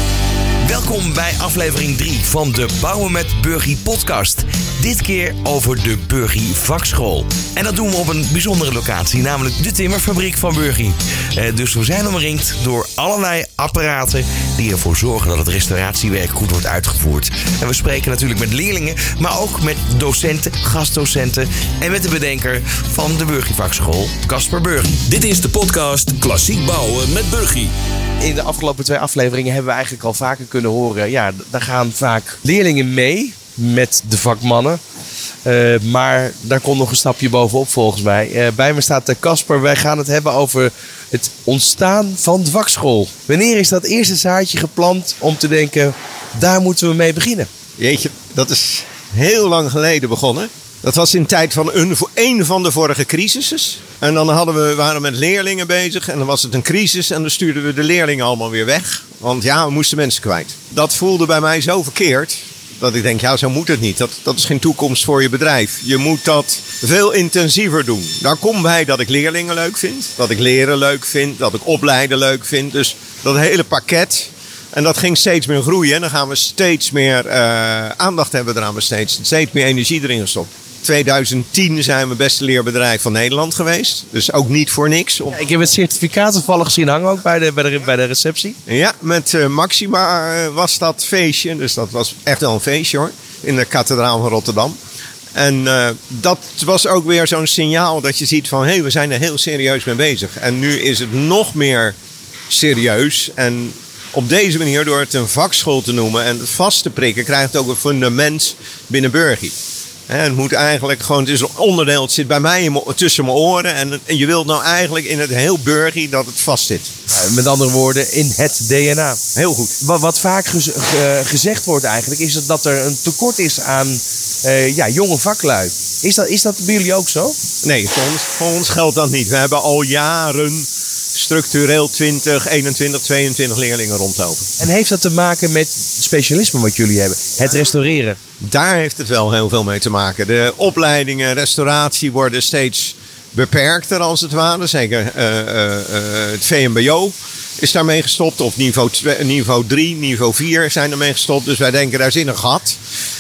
Welkom bij aflevering 3 van de Bouwen met Burgie podcast. Dit keer over de Burgie Vakschool. En dat doen we op een bijzondere locatie, namelijk de timmerfabriek van Burgie. Eh, dus we zijn omringd door allerlei apparaten die ervoor zorgen dat het restauratiewerk goed wordt uitgevoerd. En we spreken natuurlijk met leerlingen, maar ook met docenten, gastdocenten en met de bedenker van de Burgie Vakschool, Casper Burgie. Dit is de podcast Klassiek Bouwen met Burgie. In de afgelopen twee afleveringen hebben we eigenlijk al vaker kunnen horen. Ja, daar gaan vaak leerlingen mee met de vakmannen. Uh, maar daar komt nog een stapje bovenop volgens mij. Uh, bij me staat Casper. Wij gaan het hebben over het ontstaan van de vakschool. Wanneer is dat eerste zaadje geplant om te denken, daar moeten we mee beginnen? Jeetje, dat is heel lang geleden begonnen. Dat was in tijd van een, een van de vorige crisissen. En dan hadden we, waren we met leerlingen bezig. En dan was het een crisis. En dan stuurden we de leerlingen allemaal weer weg. Want ja, we moesten mensen kwijt. Dat voelde bij mij zo verkeerd. Dat ik denk, ja, zo moet het niet. Dat, dat is geen toekomst voor je bedrijf. Je moet dat veel intensiever doen. Daar komt bij dat ik leerlingen leuk vind. Dat ik leren leuk vind. Dat ik opleiden leuk vind. Dus dat hele pakket. En dat ging steeds meer groeien. En dan gaan we steeds meer uh, aandacht hebben eraan besteed. Steeds meer energie erin gestopt. 2010 zijn we beste leerbedrijf van Nederland geweest. Dus ook niet voor niks. Ja, ik heb het certificaat toevallig gezien hangen ook bij de, bij de, bij de receptie. Ja, met uh, Maxima uh, was dat feestje. Dus dat was echt wel een feestje hoor. In de kathedraal van Rotterdam. En uh, dat was ook weer zo'n signaal dat je ziet van... hé, hey, we zijn er heel serieus mee bezig. En nu is het nog meer serieus. En op deze manier, door het een vakschool te noemen... en het vast te prikken, krijgt het ook een fundament binnen Burgie. Het moet eigenlijk gewoon, het is een onderdeel, het zit bij mij in tussen mijn oren. En, en je wilt nou eigenlijk in het heel burgie dat het vast zit. Met andere woorden, in het DNA. Heel goed. Wat, wat vaak gez, uh, gezegd wordt eigenlijk, is dat, dat er een tekort is aan uh, ja, jonge vaklui. Is dat, is dat bij jullie ook zo? Nee, voor ons, voor ons geldt dat niet. We hebben al jaren structureel 20, 21, 22 leerlingen rondlopen. En heeft dat te maken met het specialisme wat jullie hebben? Het restaureren? Daar heeft het wel heel veel mee te maken. De opleidingen restauratie worden steeds beperkter als het ware. Zeker uh, uh, uh, het VMBO is daarmee gestopt. Of niveau, niveau 3, niveau 4 zijn ermee gestopt. Dus wij denken daar is in een gat.